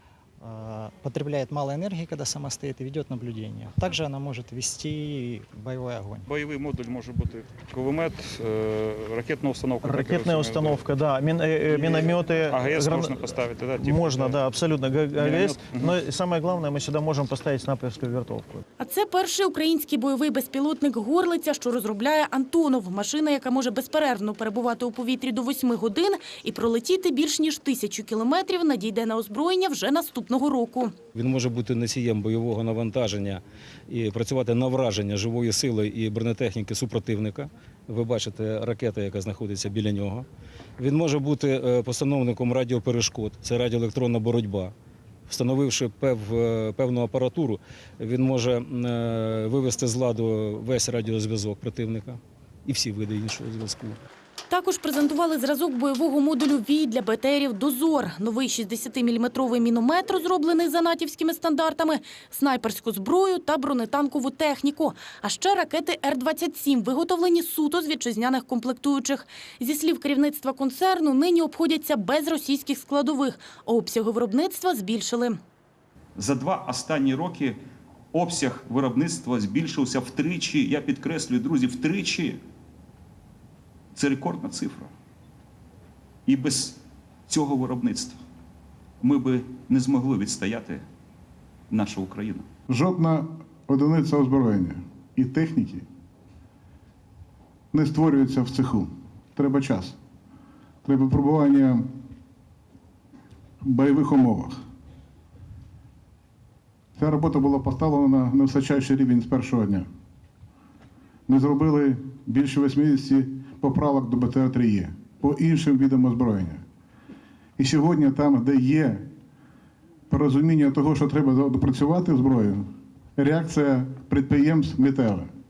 потребляет мало энергии, когда сама стоит и ведет наблюдение. Также она может вести боевой огонь. Бойовий модуль може бути кулемет, е, ракетна установка. так Ракетная установка, да, мин- э, э минометы. АГС гран- можна поставити, да? типу, Можно, да, абсолютно. Г- АГС. Но и самое главное, мы сюда можем поставить снайперскую вертовку. А це перший український бойовий безпілотник Горлиця, що розробляє Антонов. Машина, яка може безперервно перебувати у повітрі до 8 годин і пролетіти більш ніж тисячу кілометрів, надійде на озброєння вже наступного року. Він може бути носієм бойового навантаження і працювати на враження живої сили і бронетехніки супротивника. Ви бачите ракета, яка знаходиться біля нього. Він може бути е, постановником радіоперешкод, це радіоелектронна боротьба. Встановивши пев, е, певну апаратуру, він може е, вивести з ладу весь радіозв'язок противника і всі види іншого зв'язку. Також презентували зразок бойового модулю «Вій» для БТРів «Дозор». Новий 60-мм міномет, розроблений за натівськими стандартами, снайперську зброю та бронетанкову техніку. А ще ракети Р-27, виготовлені суто з вітчизняних комплектуючих. Зі слів керівництва концерну, нині обходяться без російських складових, а обсяги виробництва збільшили. За два останні роки обсяг виробництва збільшився втричі. Я підкреслюю, друзі, втричі. Це рекордна цифра. І без цього виробництва ми би не змогли відстояти нашу Україну. Жодна одиниця озброєння і техніки не створюється в цеху. Треба час. для випробування в бойових умовах. Ця робота була поставлена на височайший рівень з першого дня. Ми зробили більше 80 поправок до БТР-3Е по іншим видам озброєння. І сьогодні там, де є порозуміння того, що треба допрацювати зброю, реакція підприємств мітева.